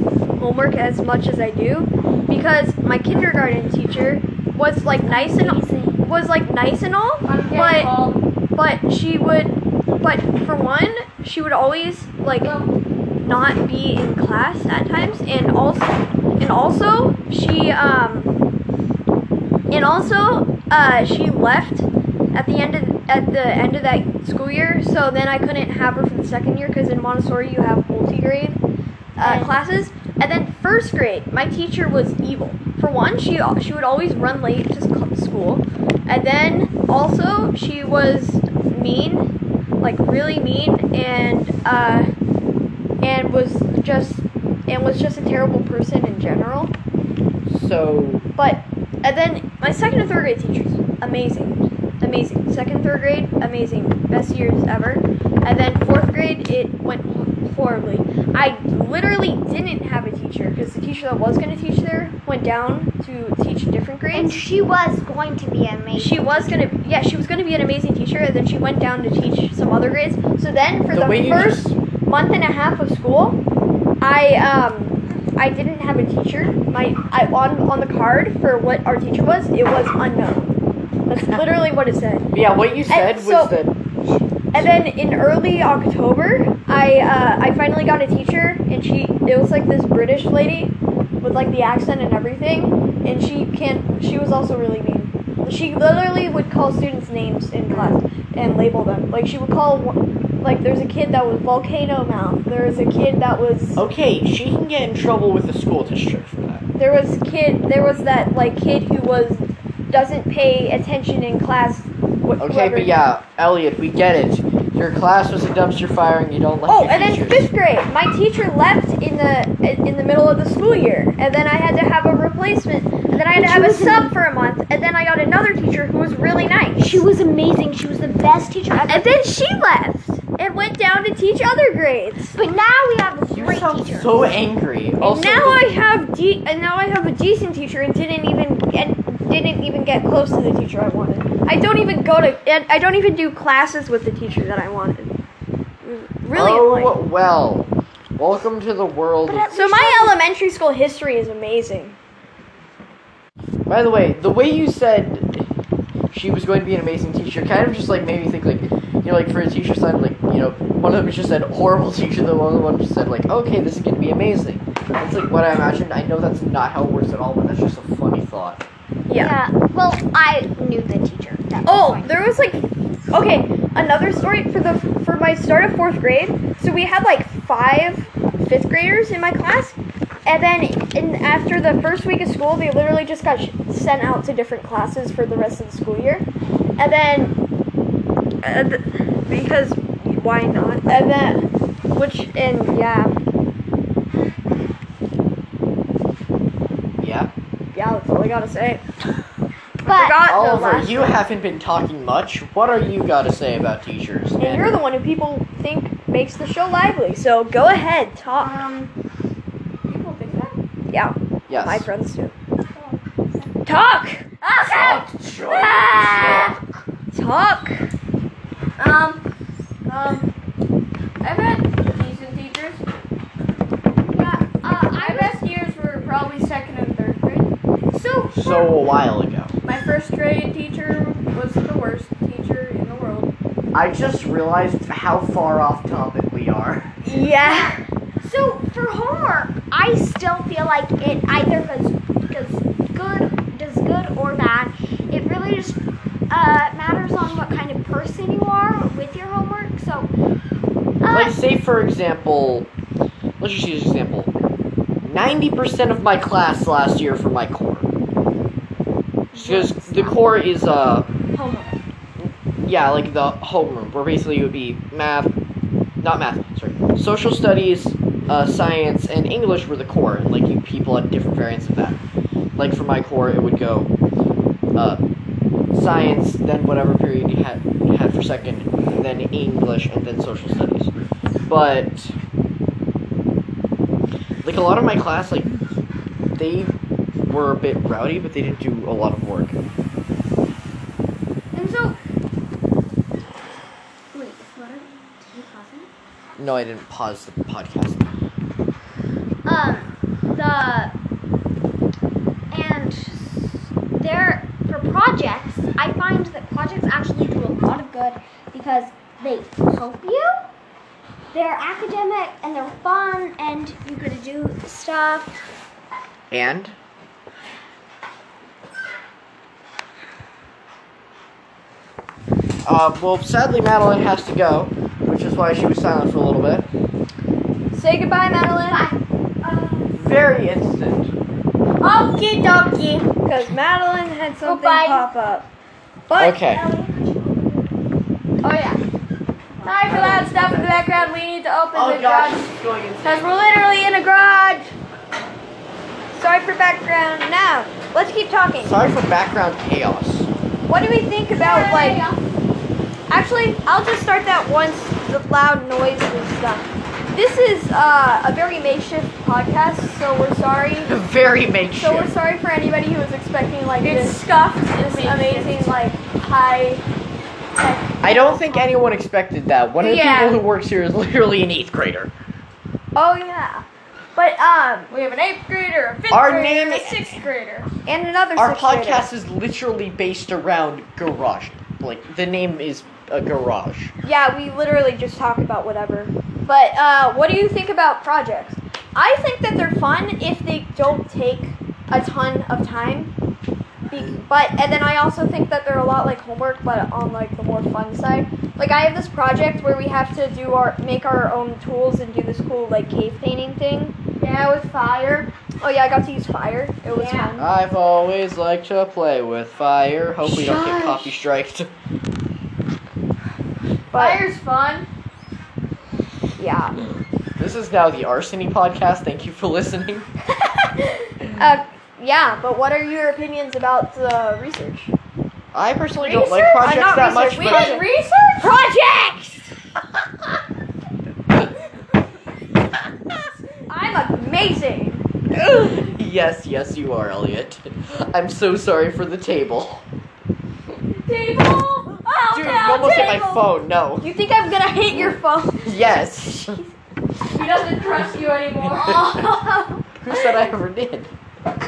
homework as much as I do, because my kindergarten teacher was like nice and Amazing. was like nice and all, I'm getting But- called. but she would, but for one, she would always like. Well, not be in class at times and also and and also she um and also uh she left at the end of at the end of that school year. So then I couldn't have her for the second year because in Montessori you have multi-grade uh, Yeah. classes. And then first grade, my teacher was evil. For one, she al- she would always run late to sc- school, and then also she was mean, like really mean, and uh, and was just and was just a terrible person in general. So But and then my second and third grade teachers, amazing, amazing. Second, third grade, amazing, best years ever. And then fourth grade, it went h- horribly. I literally didn't have a teacher because the teacher that was going to teach there went down to teach a different And grades. she was going to be amazing. She was gonna, yeah, she was gonna be an amazing teacher, and then she went down to teach some other grades. So then, for the, the, way you first just- month and a half of school, I um I didn't have a teacher. My I on on the card for what our teacher was, it was unknown. That's literally what it said. yeah, what you said was so- that And then in early October, I uh, I finally got a teacher, and she it was like this British lady with like the accent and everything, and she can't. She was also really mean. She literally would call students names in class and label them. Like she would call one- like there's a kid that was volcano mouth. There was a kid that was okay, she can get in trouble with the school district for that. there was kid there was that like kid who was doesn't pay attention in class wh- Okay, whoever- but yeah, Elliot, we get it. Your class was a dumpster fire, and you don't like oh your and then teachers. fifth grade my teacher left in the in the middle of the school year and then i had to have a replacement and then i had to She have a was sub for a month and then i got another teacher who was really nice She was amazing. She was the best teacher ever. and then she left and went down to teach other grades But now we have a You great sound teacher. so angry. Also, and now I have de- and now I have a decent teacher and didn't even and didn't even get close to the teacher I wanted. I don't even go to and I don't even do classes with the teacher that I wanted. Really oh annoying. well. Welcome to the world. But of- at So my elementary school history is amazing. By the way, the way you said she was going to be an amazing teacher kind of just like made me think like you know like for a teacher said like you know one of them just said horrible teacher the other one just said like okay this is going to be amazing. That's like what I imagined. I know that's not how it works at all, but that's just a funny thought. Yeah. Well, I knew the teacher. That was Oh, fine. there was like okay, another story for the for my start of 4th grade. So we had like 5 fifth graders in my class. And then in, after the first week of school, they literally just got sh- sent out to different classes for the rest of the school year. And then, uh, th- because why not? And then, which, and yeah, Yeah. yeah, that's all I gotta say. I but forgot the Oliver, last you haven't been talking much. What are you got to say about teachers? And you're the one who people think makes the show lively, so go ahead, talk. Um, people think that. Yeah, yes. my friends do. Talk! Talk, Joy. Ah! Talk! Um, um, I've had decent teachers. Yeah, uh, my best years were probably second and third grade. So, So a while ago, my first grade teacher was the worst teacher in the world. I just realized how far off topic we are. Yeah. so for homework, I still feel like it either goes goes good, does good or bad. It really just uh, matters on what kind of person you are with your homework. So, Like, uh, say for example, let's just use an example. Ninety percent of my class last year for my core, because the core is uh, homework. yeah, like the homeroom, where basically it would be math, not math, sorry, social studies, uh, science, and English were the core. and, Like you people had different variants of that. Like for my core, it would go uh, science, then whatever period you had you had for second, and then English, and then social studies. But like a lot of my class, like they were a bit rowdy, but they didn't do a lot of work. And so, Wait, what are you pausing? No, I didn't pause the podcast. um, the and there for projects, I find that projects actually do a lot of good because they help you. They're academic and they're fun, and you get to do stuff. And uh, well, sadly Madeline has to go, which is why she was silent for a little bit. Say goodbye, Madeline. Very instant. Okie dokie. Because Madeline had something Goodbye. pop up. But Okay. Oh yeah. Sorry for loud stuff in the background. We need to open Oh the gosh, garage it's going insane. because we're literally in a garage. sorry for background. Now let's keep talking. Sorry for background chaos. What do we think about like? Actually, I'll just start that once the loud noise is done. This is uh, a very makeshift podcast, so we're sorry. Very makeshift. So we're sorry for anybody who was expecting like It's this, scuffed. this amazing like high tech. I don't think anyone expected that. One of the Yeah. people who works here is literally an eighth grader. Oh yeah, but um, We have an eighth grader, a fifth Our grader, name- and a sixth grader. and another. Our sixth grader. podcast is literally based around garage. Like the name is a garage. Yeah, we literally just talk about whatever. But uh, what do you think about projects? I think that they're fun if they don't take a ton of time. Be- but and then I also think that they're a lot like homework, but on like the more fun side. Like I have this project where we have to do our make our own tools and do this cool like cave painting thing. Yeah, with fire. Oh yeah, I got to use fire. It was Yeah. fun. I've always liked to play with fire. Hope we don't get Shush. copy striked. But Fire's fun. yeah. This is now the Arsony podcast. Thank you for listening. uh, yeah, but what are your opinions about the research? I personally don't like Research? Uh, projects not that much, research, We we but did research. Projects! I'm amazing. yes, yes, you are, Elliot. I'm so sorry for the table. Table. Oh Dude, you no, almost table. hit my phone. No. You think I'm gonna hit your phone? Yes. Who He doesn't trust you anymore. said I ever did?